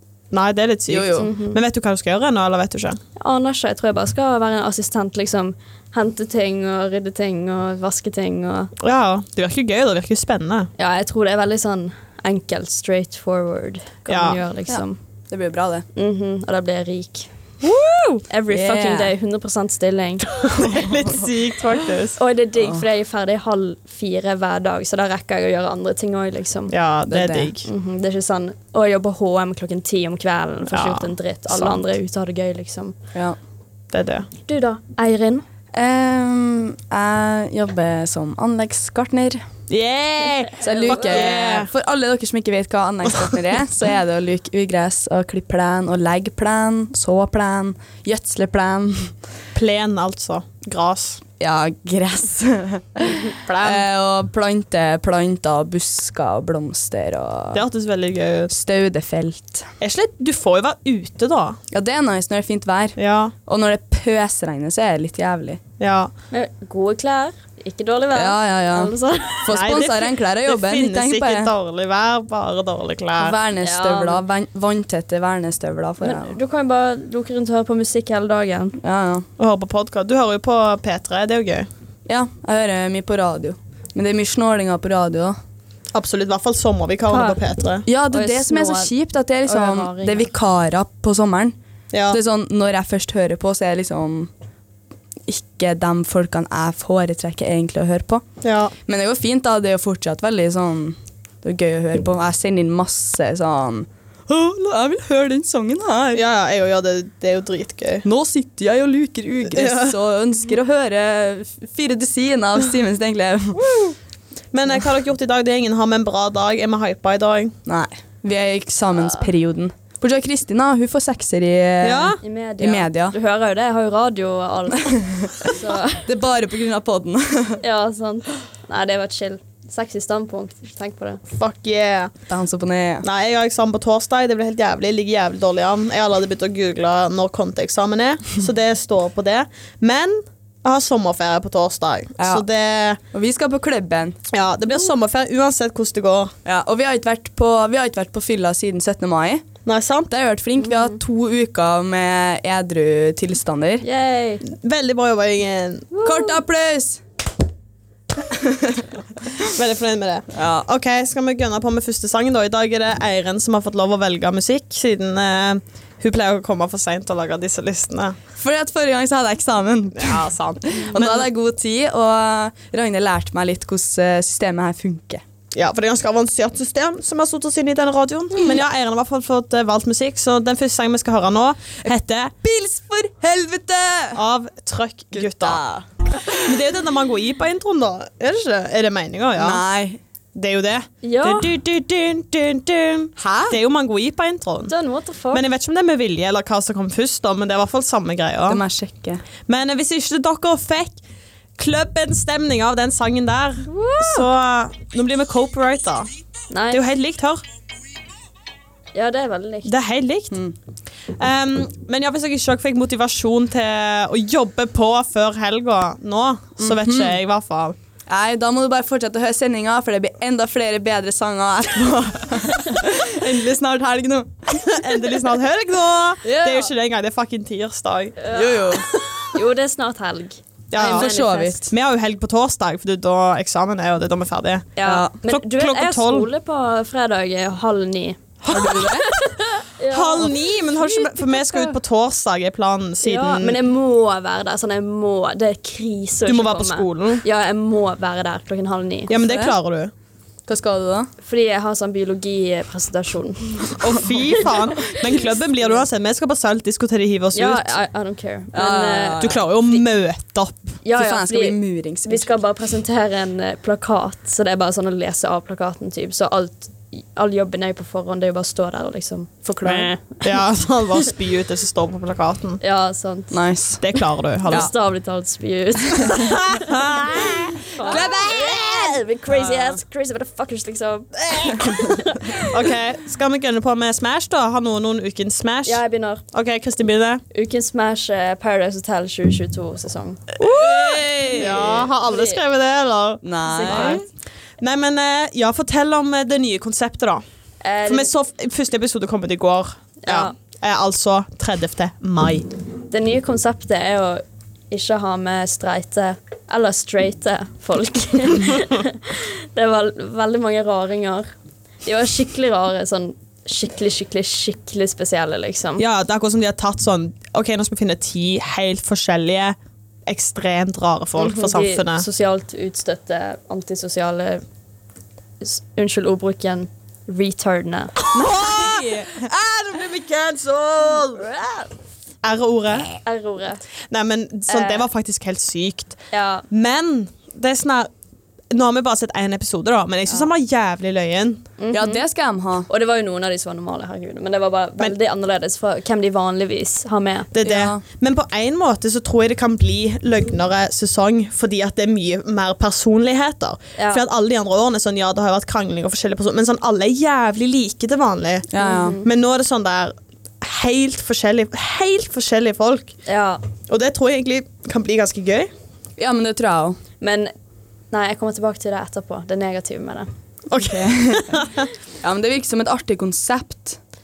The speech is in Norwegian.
Nei, det er litt sykt. Jo, jo. Mhm. Men vet du hva du skal gjøre nå, eller vet du ikke? Jeg aner ikke. Jeg tror jeg bare skal være en assistent, liksom. Hente ting og rydde ting og vaske ting og Ja, Det virker gøy, det virker spennende. Ja, jeg tror det er veldig sånn enkelt, straight forward hva Ja. man gjør, liksom. Det blir bra, det. Mhm, Og da blir jeg rik. Every Yeah. fucking day. 100 stilling. Litt sykt, faktisk. Og det er digg, for jeg er ferdig halv fire hver dag, så da rekker jeg å gjøre andre ting òg, liksom. Ja, det, Det er er det. digg. Mhm, Det er ikke sånn å jeg jobber HM klokken ti om kvelden. Får ikke Ja, gjort en dritt. Alle sant. andre er ute og har det gøy, liksom. Ja. Det er det. Du da, Eirin? Ehm, jeg jobber som anleggsgartner. Yeah! Så jeg Fuck yeah! luker, For alle dere som ikke vet hva anleggsgartner er, så er det å luke ugress og klippe plen og legge plen, så plen, gjødsle plen. Plen, altså. Gras. Ja, gress. Eh, og plante planter og busker og blomster og Det hørtes veldig gøy ut. staudefelt. Er ikke det, du får jo være ute, da. Ja, det er nice når det er fint vær. Ja. Og når det pøsregner, så er det litt jævlig. ja. Med gode klær, ikke dårlig vær. Ja, ja, ja. Altså. Få Nei, det sponsa fin- regnklær av jobben. det litt finnes tenk ikke på det. dårlig vær, bare dårlige klær. Ja. Vernestøvler. van- Vanntette vernestøvler. får jeg. Men du kan jo bare luke rundt og høre på musikk hele dagen. Ja, ja. Og høre på podkast. Du hører jo på P3, det er jo gøy. ja, jeg hører mye på radio. Men det er mye snålinger på radio òg. Absolutt. I hvert fall sommervikarene på P3. Ja, det Og er det som er så snål. kjipt, at det er, Og liksom, raringer. det er vikarer på sommeren. Ja. Så det er sånn, Når jeg først hører på, så er det liksom ikke de folkene jeg foretrekker egentlig å høre på. ja. Men det er jo fint, da. Det er jo fortsatt veldig sånn Det er gøy å høre på. Jeg sender inn masse sånn «Å, Jeg vil høre den sangen her. Ja, ja, jeg òg gjør det. Det er jo dritgøy. Nå sitter jeg og luker ugress og ønsker å høre fire dusiner av Simen Stenglev. Men eh, hva har dere gjort i dag? Det er ingen har med en bra dag. Er vi hypa i dag? Nei. Vi er i eksamensperioden. Bortsett fra Kristin, da. Hun får sekser i eh, Ja. I media. I media. Du hører jo det, jeg har jo radio og alt. Så, Det er bare pga. poden. ja, sant. Nei, det var chill. Sexy standpunkt. Ikke tenk på det. Fuck yeah. Bounce opp og ned. Nei, jeg har eksamen på torsdag. Det blir helt jævlig. Jeg ligger jævlig dårlig an. Jeg har allerede begynt å google når konteeksamen er, så det står på det. Men jeg har sommerferie på torsdag, Ja. så det Og vi skal på klubben. Ja, det blir sommerferie uansett hvordan det går. Ja, og vi har ikke vært på, vi har ikke vært på fylla siden 17. mai. Nei, sant? Det har vært flink. Vi har hatt to uker med edru tilstander. Yay. Veldig bra jobba, Ingen. Kort applaus! Veldig fornøyd med det. Ja. OK, skal vi gønne på med første sangen, da? I dag er det Eiren som har fått lov å velge musikk, siden eh, Hun pleier å komme for seint og lage disse listene. Fordi at Forrige gang så hadde jeg eksamen, Ja, sant. og da hadde jeg god tid. Og Ragnhild lærte meg litt hvordan eh, systemet her funker. Ja, for det er ganske avansert system som har stått oss inn i denne radioen. Men ja, Eiren har i hvert fall fått eh, valgt musikk, så den første sangen vi skal høre nå, heter Pils for helvete! Av Trøkk-gutta. Men det er jo denne mango-ipa-introen, da. Er det ikke? Er det meninga? Ja. Nei. Det er jo det. Ja. Du, du, du, dun, dun, dun. Hæ? Det er jo mango-ipa-introen. Done, what the fuck? Men jeg vet ikke om det er med vilje, eller hva som kom først, da, men det er i hvert fall samme greia. Det må jeg sjekke. Men eh, hvis ikke dere fikk klubbens stemning av den sangen der, så eh, Nå blir vi copywriter. Nei. Det er jo helt likt, hør. Ja, det er veldig likt. Det er helt likt. Mm. Um, men ja, hvis jeg ikke også fikk motivasjon til å jobbe på før helga nå, så vet Mhm. ikke jeg i hvert fall. Nei, Da må du bare fortsette å høre sendinga, for det blir enda flere bedre sanger etterpå. Endelig snart helg nå. Endelig snart helg nå! Ja. Det er jo ikke det engang, det er fucking tirsdag. Jo, jo. Jo, det er snart helg. Ja, Nei, ja. For men- så vidt. Vi har jo helg på torsdag, for det er da eksamen er, og det er da vi er ferdige. Ja. Men Klok- du vet, klokka jeg har tolv. skole på fredag eh, halv ni. Har du det? Ja. Halv ni! Men hold ikke, for vi skal ut på torsdag, er planen, siden Ja, men jeg må være der. Sånn, jeg må. Det er krise å du må ikke være på komme. skolen. Ja, jeg må være der klokken halv ni. Ja, men det klarer du. Hva skal du, da? Fordi jeg har sånn biologipresentasjon. Å, fy faen. Men klubben blir du uansett. Vi skal på saltdisko til de hiver oss Ja, ut. I, I don't care. Men, Ja, ja, eh, ja. Du klarer jo å møte opp. ja, Ah, Fy ja, faen, jeg skal fordi bli murings. vi skal bare presentere en eh, plakat, så det er bare sånn å lese av plakaten. Typ. Så alt, all jobben er jo på forhånd, det er jo bare å stå der og liksom forklare. Ja, sånn bare spy ut det som står på plakaten. Ja, sant. Nice. Det klarer du. Hallo. Bokstavelig talt spy ut. Klubben! Crazy Ah. ass, crazy motherfuckers, liksom. Ok, Skal vi gønne på med Smash, da? Har noen noen ukens Smash? Ja, jeg begynner. OK, Kristin begynner. Ukens Smash eh, Paradise Hotel 2022-sesong. Ja, har alle skrevet det, eller? Nei. Nei, men eh, ja, fortell om eh, det nye konseptet, da. Eh, For vi så f- første episode kom ut i går. Ja. Eh, altså 30. mai. Det nye konseptet er å ikke ha med streite eller straighte folk. det var veldig mange raringer. De var skikkelig rare. Sånn skikkelig, skikkelig, skikkelig spesielle, liksom. Ja, det er akkurat som de har tatt sånn OK, nå skal vi finne ti helt forskjellige, ekstremt rare folk fra De samfunnet. sosialt utstøtte, antisosiale s- Unnskyld ordbruken. Retardene. Nå blir vi cancelled! R-ordet. R-ordet. Nei, men sånn, Eh. det var faktisk helt sykt. Ja. Men det er sånn her Nå har vi bare sett én episode, da, men jeg syns han var jævlig løyen. Ja, det skal de ha. Og det var jo noen av de som var normale, herregud. Men det var bare Men- veldig annerledes fra hvem de vanligvis har med. Det er det. Ja. Men på en måte så tror jeg det kan bli løgnere sesong, fordi at det er mye mer personligheter. Ja. For at alle de andre årene sånn, ja, det har jo vært krangling og forskjellige personer, men sånn, alle er jævlig like til vanlig. Ja, ja. Men nå er det sånn der helt forskjellige, helt forskjellige folk. Ja. Og det tror jeg egentlig kan bli ganske gøy. ja, men det tror jeg òg. Men Nei, jeg kommer tilbake til det etterpå. Det negative med det. Ja, men det virker som et artig konsept.